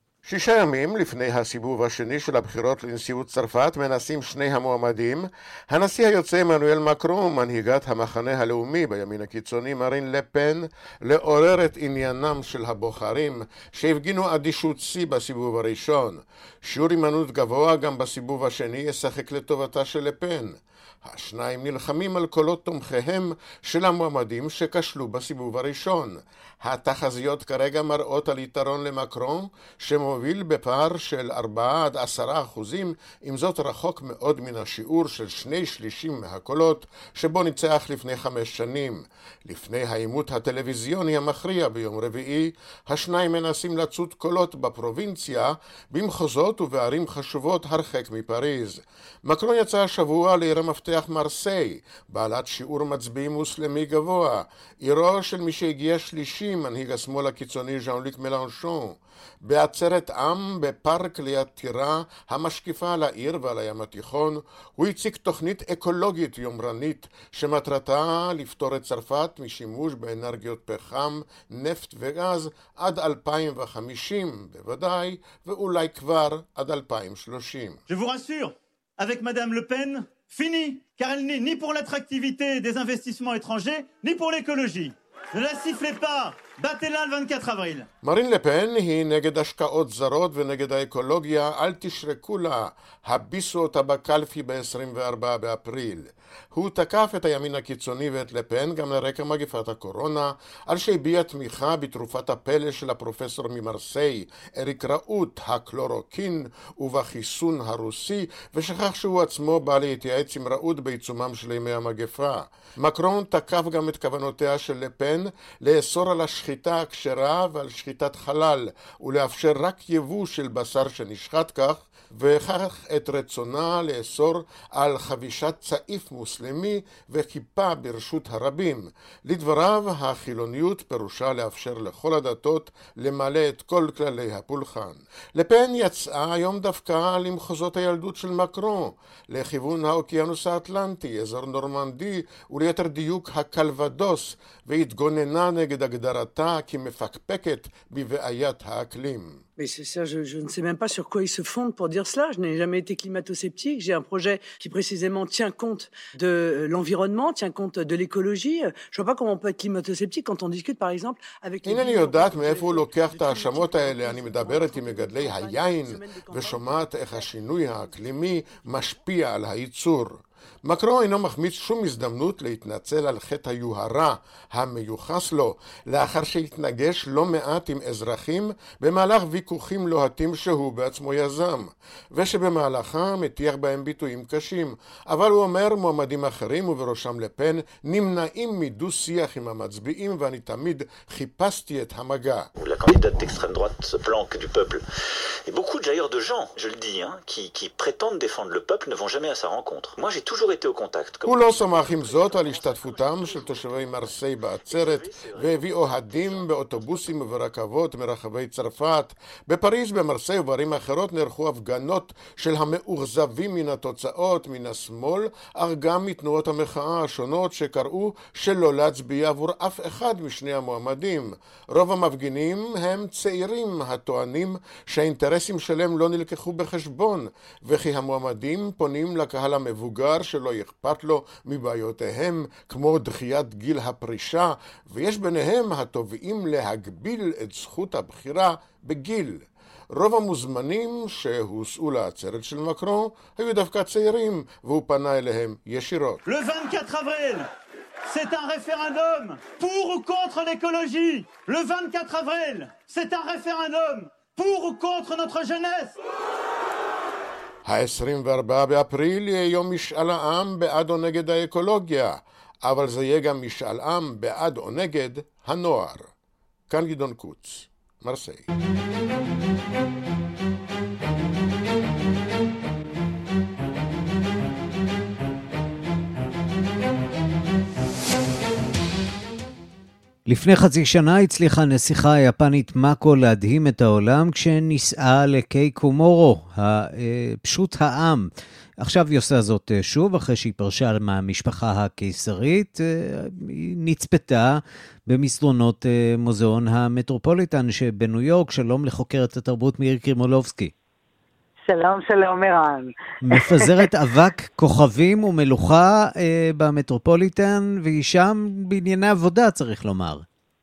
שישה ימים לפני הסיבוב השני של הבחירות לנשיאות צרפת מנסים שני המועמדים, הנשיא היוצא עמנואל מקרון ומנהיגת המחנה הלאומי בימין הקיצוני מרין לפן, לעורר את עניינם של הבוחרים שהפגינו אדישות שיא בסיבוב הראשון. שיעור הימנעות גבוה גם בסיבוב השני ישחק לטובתה של לפן. השניים נלחמים על קולות תומכיהם של המועמדים שכשלו בסיבוב הראשון. התחזיות כרגע מראות על יתרון למקרון, שמוביל בפער של 4 עד 10 אחוזים, עם זאת רחוק מאוד מן השיעור של שני שלישים מהקולות שבו ניצח לפני חמש שנים. לפני העימות הטלוויזיוני המכריע ביום רביעי, השניים מנסים לצוד קולות בפרובינציה, במחוזות ובערים חשובות הרחק מפריז. מקרון יצא השבוע לעיר המפתח מרסיי, בעלת שיעור מצביעים מוסלמי גבוה, עירו של מי שהגיע שלישי מנהיג השמאל הקיצוני ז'אן ליק מלנשון, בעצרת עם בפארק ליד טירה המשקיפה על העיר ועל הים התיכון, הוא הציג תוכנית אקולוגית יומרנית שמטרתה לפתור את צרפת משימוש באנרגיות פחם, נפט וגז עד 2050 בוודאי, ואולי כבר עד 2030. Je vous rassure, avec Madame Le Pen, fini, car elle n'est ni pour l'attractivité des investissements étrangers, ni pour l'écologie. Ne la sifflez pas בטלה על 24 אבריל. מרין לפן היא נגד השקעות זרות ונגד האקולוגיה, אל תשרקו לה, הביסו אותה בקלפי ב-24 באפריל. הוא תקף את הימין הקיצוני ואת לפן גם לרקע מגפת הקורונה, על שהביע תמיכה בתרופת הפלא של הפרופסור ממרסיי, אריק ראות, הקלורוקין, ובחיסון הרוסי, ושכח שהוא עצמו בא להתייעץ עם ראות בעיצומם של ימי המגפה. מקרון תקף גם את כוונותיה של לפן לאסור על שחיטה כשרה ועל שחיטת חלל, ולאפשר רק יבוא של בשר שנשחט כך, וכך את רצונה לאסור על חבישת צעיף מוסלמי וכיפה ברשות הרבים. לדבריו, החילוניות פירושה לאפשר לכל הדתות למלא את כל כללי הפולחן. לפן יצאה היום דווקא למחוזות הילדות של מקרון, לכיוון האוקיינוס האטלנטי, אזור נורמנדי, וליתר דיוק הקלבדוס, והתגוננה נגד טענתה כי מפקפקת בבעיית האקלים. Mais ça, je, ne sais même pas sur quoi ils se fondent pour dire cela. Je n'ai jamais été climato-sceptique. J'ai un projet qui précisément tient compte de l'environnement, tient compte de l'écologie. Je ne vois pas comment on peut être climato-sceptique quand on discute, par exemple, avec... מקרו אינו מחמיץ שום הזדמנות להתנצל על חטא היוהרה המיוחס לו, לאחר שהתנגש לא מעט עם אזרחים במהלך ויכוחים לוהטים שהוא בעצמו יזם, ושבמהלכם הטיח בהם ביטויים קשים. אבל הוא אומר מועמדים אחרים, ובראשם לפן, נמנעים מדו-שיח עם המצביעים, ואני תמיד חיפשתי את המגע. Et beaucoup d'ailleurs de gens, je le dis, hein, qui, qui prétendent défendre le peuple ne vont jamais à sa rencontre. Moi j'ai toujours été au contact. הוא לא שמח עם זאת על השתתפותם של תושבי מרסיי בעצרת והביא אוהדים באוטובוסים וברכבות מרחבי צרפת. בפריז, במרסיי ובערים אחרות נערכו הפגנות של המאוכזבים מן התוצאות מן השמאל, אך גם מתנועות המחאה השונות שקראו שלא להצביע עבור אף אחד משני המועמדים. רוב המפגינים הם צעירים הטוענים שהאינטרסים שלהם לא נלקחו בחשבון, וכי המועמדים פונים לקהל המבוגר שלא אכפת לו מבעיותיהם, כמו דחיית גיל הפרישה, ויש ביניהם התובעים להגביל את זכות הבחירה בגיל. רוב המוזמנים שהוסעו לעצרת של מקרון היו דווקא צעירים, והוא פנה אליהם ישירות. Le 24 avril, c'est un référendum pour ou contre l'écologie. Le 24 avril, c'est un référendum pour ou contre notre jeunesse. ה-24 באפריל יהיה יום משאל העם בעד או נגד האקולוגיה, אבל זה יהיה גם משאל עם בעד או נגד הנוער. כאן גדעון קוץ, מרסיי. לפני חצי שנה הצליחה הנסיכה היפנית מאקו להדהים את העולם כשנישאה לקיי קומורו, פשוט העם. עכשיו היא עושה זאת שוב, אחרי שהיא פרשה מהמשפחה הקיסרית. היא נצפתה במסדרונות מוזיאון המטרופוליטן שבניו יורק. שלום לחוקרת התרבות מאיר קרימולובסקי. שלום, שלום, ערן. מפזרת אבק, כוכבים ומלוכה אה, במטרופוליטן, והיא שם בענייני עבודה, צריך לומר.